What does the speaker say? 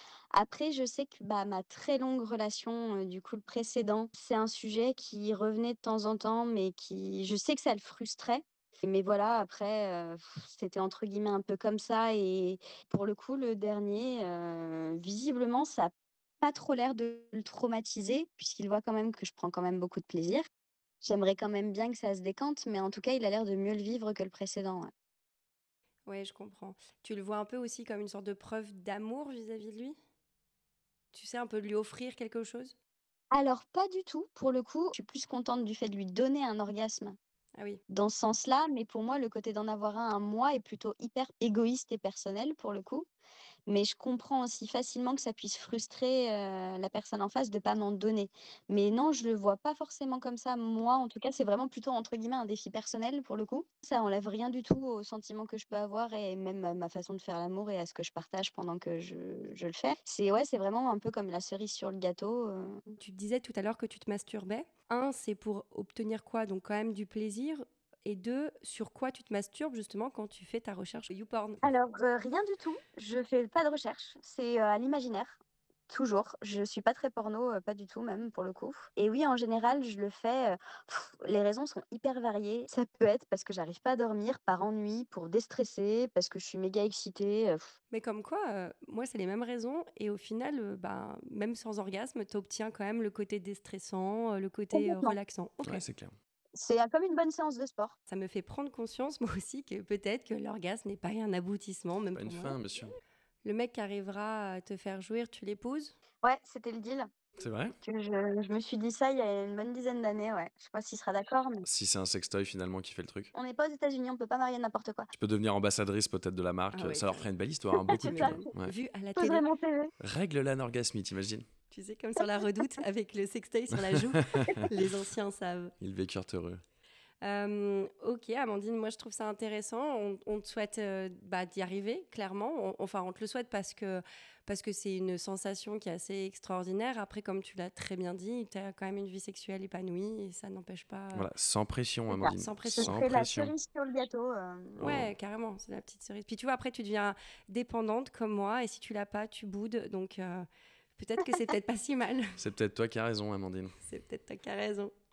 Après, je sais que bah, ma très longue relation, euh, du coup, le précédent, c'est un sujet qui revenait de temps en temps, mais qui, je sais que ça le frustrait. Mais voilà, après, euh, c'était entre guillemets un peu comme ça. Et pour le coup, le dernier, euh, visiblement, ça n'a pas trop l'air de le traumatiser, puisqu'il voit quand même que je prends quand même beaucoup de plaisir. J'aimerais quand même bien que ça se décante, mais en tout cas, il a l'air de mieux le vivre que le précédent. Oui, je comprends. Tu le vois un peu aussi comme une sorte de preuve d'amour vis-à-vis de lui? Tu sais, un peu lui offrir quelque chose? Alors, pas du tout. Pour le coup, je suis plus contente du fait de lui donner un orgasme Ah oui. dans ce sens-là, mais pour moi, le côté d'en avoir un à moi est plutôt hyper égoïste et personnel pour le coup. Mais je comprends aussi facilement que ça puisse frustrer la personne en face de pas m'en donner. Mais non, je le vois pas forcément comme ça. Moi, en tout cas, c'est vraiment plutôt entre guillemets un défi personnel pour le coup. Ça enlève rien du tout au sentiment que je peux avoir et même à ma façon de faire l'amour et à ce que je partage pendant que je, le fais. C'est ouais, vraiment un peu comme la cerise sur le gâteau. Tu disais tout à l'heure que tu te masturbais. Un, c'est pour obtenir quoi? Donc quand même du plaisir. Et deux, sur quoi tu te masturbes justement quand tu fais ta recherche YouPorn Alors, euh, rien du tout. Je fais pas de recherche. C'est euh, à l'imaginaire. Toujours. Je suis pas très porno, euh, pas du tout même pour le coup. Et oui, en général, je le fais. euh, pff, les raisons sont hyper variées. Ça peut être parce que j'arrive pas à dormir, par ennui, pour déstresser, parce que je suis méga excitée. euh, pff. Mais comme quoi, euh, moi, c'est les mêmes raisons. Et au final, euh, bah, même sans orgasme, tu obtiens quand même le côté déstressant, euh, le côté euh, relaxant. Ok. ouais, c'est clair. C'est comme une bonne séance de sport. Ça me fait prendre conscience, moi aussi, que peut-être que l'orgasme n'est pas un aboutissement, même Pas une fin, monsieur. Le mec qui arrivera à te faire jouir, tu l'épouses? Ouais, c'était le deal. C'est vrai? Que je, je me suis dit ça il y a une bonne dizaine d'années. Ouais. Je sais pas s'il sera d'accord, mais Si c'est un sextoy finalement qui fait le truc. on n'est pas aux États-Unis, on peut pas marier n'importe quoi. Tu peux devenir ambassadrice peut-être de la marque. Ah ouais, ça leur ferait une belle histoire, hein, beaucoup Tu de ça. pubs. m'étonnes. Ouais. Vu à la télé. Règle l'anorgasmie, t'imagines tu sais, comme sur la redoute, avec le sextoy sur la joue, les anciens savent. Ils vécurent heureux. Euh, ok, Amandine, moi je trouve ça intéressant. On, on te souhaite euh, bah, d'y arriver, clairement. On- enfin, on te le souhaite parce que parce que c'est une sensation qui est assez extraordinaire. Après, comme tu l'as très bien dit, tu as quand même une vie sexuelle épanouie et ça n'empêche pas. Voilà, sans pression, C'est ça. Amandine. Sans Ce pression. Sans serait la cerise sur le gâteau. euh, Ouais, carrément, c'est la petite cerise. Puis tu vois, après, tu deviens dépendante comme moi et si tu l'as pas, tu boudes. Donc euh, peut-être que c'est peut-être pas si mal. C'est peut-être toi qui as raison, Amandine. C'est peut-être toi qui as raison.